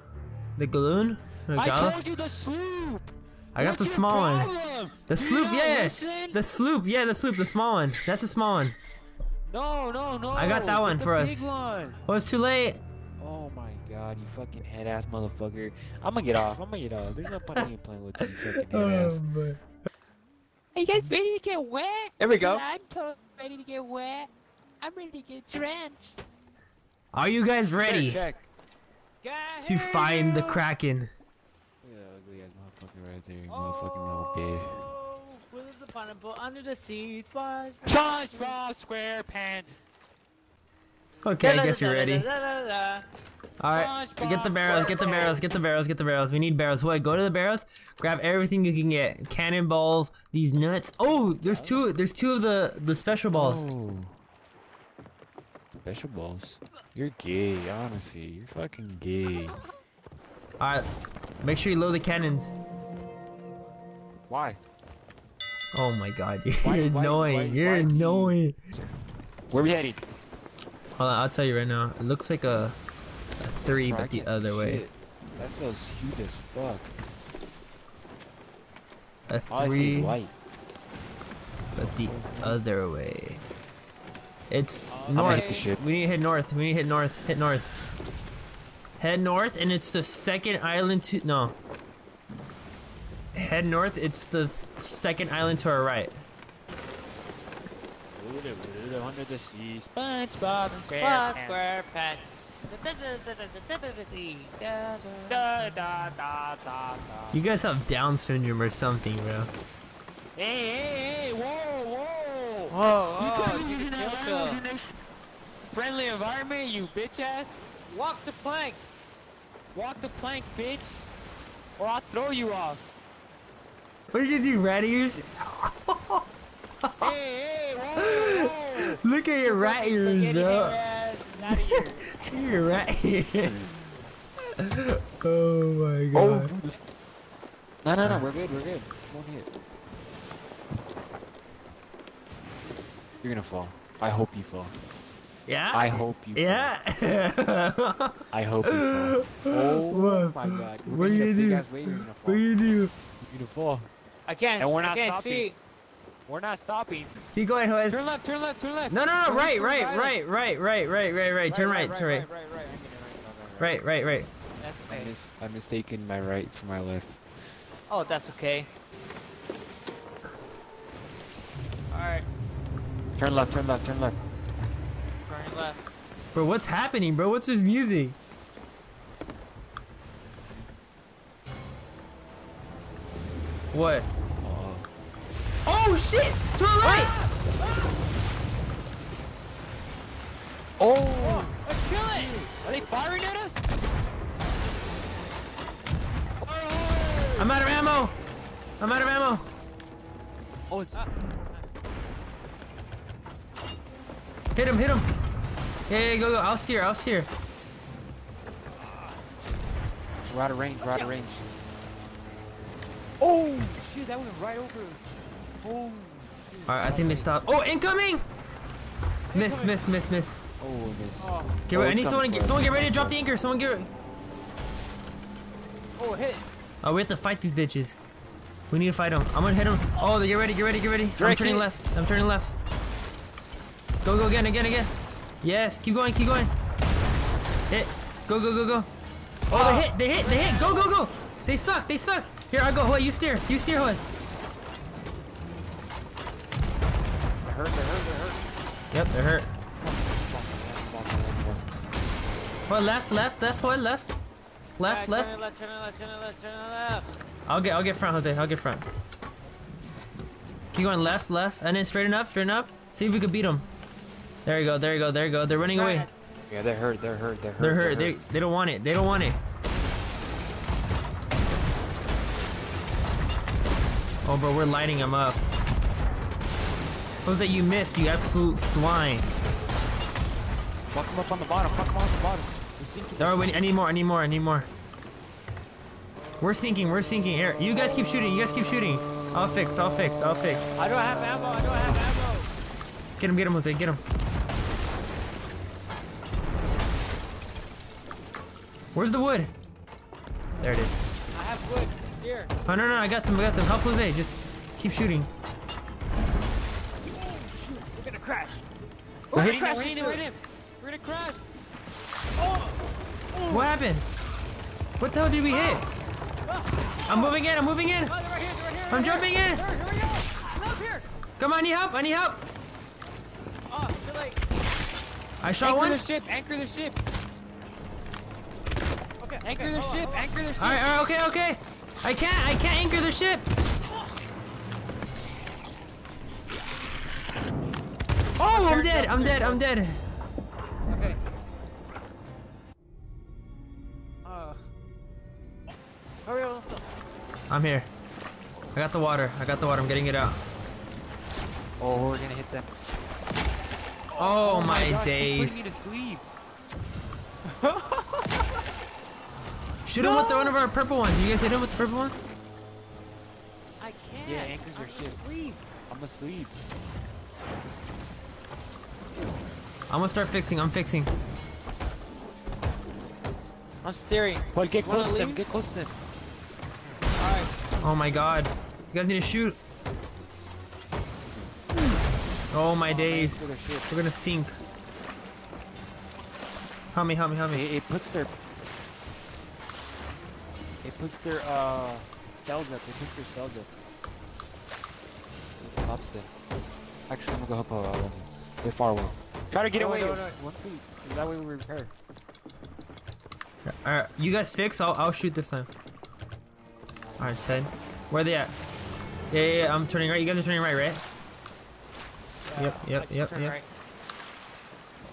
The galleon? Or I gallo? told you the sloop. I got What's the your small one. The sloop, don't yeah. listen? The sloop, yeah, the sloop, the small one. That's the small one. No, no, no. I got that one for big us. One. Oh, it's too late. Oh my god, you fucking head ass motherfucker. I'm gonna get off. I'm gonna get off. There's no point in playing with you fucking Oh, head ass. Are you guys ready to get wet? There we go. I'm totally ready to get wet. I'm ready to get drenched. Are you guys ready Check. to find the Kraken? Look at that ugly ass motherfucker right there. you Motherfucking little bitch. Oh, where's the pineapple under the sea? Spot. SpongeBob SquarePants. Okay, I guess you're ready. Alright, get the barrels, get the barrels, get the barrels, get the barrels. We need barrels. What? Go to the barrels, grab everything you can get. Cannonballs, these nuts. Oh, there's two. There's two of the the special balls. Oh. Special balls. You're gay, honestly. You're fucking gay. Alright, make sure you load the cannons. Why? Oh my god, you're Why- annoying. why- you're why do you- annoying. Where we heading? Hold on, I'll tell you right now. It looks like a, a three, Bro, but the other way. shit. That stuff's huge as fuck. A All I see three, but the other way. It's I'm gonna hit north. the ship. We need to hit north. We need to hit north. Hit north. Head north, and it's the second island to no. Head north. It's the second island to our right. Under the sea, SpongeBob SquarePants. You guys have Down syndrome or something, bro. Hey, hey, hey! Whoa, whoa! Whoa, You oh, couldn't you use can that kill language the- in this friendly environment, you bitch ass. Walk the plank. Walk the plank, bitch, or I'll throw you off. What are you gonna do, rat ears? hey, hey, whoa, whoa! Look at your rat ears, Get your bro. ass out of here. Rat ears. oh my Oh, god. no, no, no, we're good, we're good. One hit. You're gonna fall. I hope you fall. Yeah. I hope you. Fall. Yeah. I hope you fall. Oh What? my god. We're What gonna you hit a do? ass wave, You're what do you do? You're gonna fall. I can't. And we're not I can't stopping. see. We're not stopping. Keep going, Hood. Turn left, turn left, turn left. No, no, no, Turn right, right, right, right, right, right, right, right. Turn right, turn right. right, right, right. I'm getting right, Right, right, right. I okay. mis- I mistaken my right for my left. Oh, that's okay. Turn left, turn left, turn left. turn left. Bro, what's happening, bro? What's this music? What? Oh. Oh shit! To the right! Oh. oh! Let's kill it! Are they firing at us? I'm out of ammo! I'm out of ammo! Oh, it's. Ah. Hit him, hit him! Yeah, yeah, go, go. I'll steer, I'll steer. We're out of range, we're out of range. Oh! Shit, that went right over. Oh! Alright, I think they stopped. Oh, incoming! Miss, miss, miss, miss. Oh, miss. Oh. Get Oh, ready. I oh, need someone to get, someone get ready to drop the anchor. Someone get. Oh, hit. Oh, we have to fight these bitches. We need to fight them. I'm gonna hit them. Oh, get ready, get ready, get ready. I'm turning it. left. I'm turning left. Go, go again, again, again. Yes, keep going, keep going. Hit. Go, go, go, go. Oh, they hit, they hit, they hit. Go, go, go. They suck, they suck. Here, I go. Hoy, you steer. You steer, Hoy. They're hurt, they're hurt, they're hurt. Yep, they're hurt. Hoy, left, left, left, Hoy, left. Left, left. Turn left, turn left, turn left, turn left. I'll get, I'll get front, Jose. I'll get front. Keep going left, left, and then straighten up, straighten up. See if we can beat them. There you go, there you go, there you go. They're running away. Yeah, they're hurt, they're hurt, they're hurt. They're hurt. They, they don't want it. They don't want it. Oh, bro, we're lighting them up. What was that you missed, you absolute swine? Fuck them up on the bottom, fuck them on the bottom. We're sinking. Oh, wait, I need more, I need more, I need more. We're sinking, we're sinking. Here, you guys keep shooting, you guys keep shooting. I'll fix, I'll fix, I'll fix. I don't have ammo, I don't have ammo. Get him, get him, Jose, get him. Where's the wood? There it is. I have wood. Here. Oh no no, I got some. I got some. Help Jose. Just keep shooting. We're gonna crash. We're hitting gonna him, we're crash hitting him, we're hitting him. We're gonna crash. Oh, oh. What happened? What the hell did we hit? Ah. I'm moving in. I'm moving in. Oh, they're right here. They're right here. I'm right jumping here. in. Here, here we go. Come up here. Come on, I need help. I need help. Oh, too late. I shot Anchor one. the ship, anchor the ship. Okay. Anchor the ship, anchor the ship. All right, all right, okay, okay. I can't. I can't anchor the ship. Oh, I'm dead. I'm dead. I'm dead. Okay. Uh. Hurry up. I'm here. I got the water. I got the water. I'm getting it out. Oh, we're gonna hit them. Oh, my, gosh, he's days. putting me to sleep. Shoot him with the, one of our purple ones. You guys hit him with the purple one? I can't. Yeah, anchors your I'm ship. asleep. I'm asleep. I'm gonna start fixing. I'm fixing. I'm steering. But get Wanna close to them, get close to them. Alright. Oh my god. You guys need to shoot. Oh my oh, days. Anchor their ship. We're gonna sink. Help me, help me, help me. It, it puts their... It puts their, uh... Cells up, it puts their cells up. So it stops them. Actually, I'm gonna go help out Alonso. They're far away. Try to get No, away. no, no. Once we... That way we repair. Alright, you guys fix. I'll, I'll shoot this time. Alright, Ted. Where are they at? Yeah, yeah, yeah, I'm turning right. You guys are turning right, right? Yep, yep, I yep, yep. right.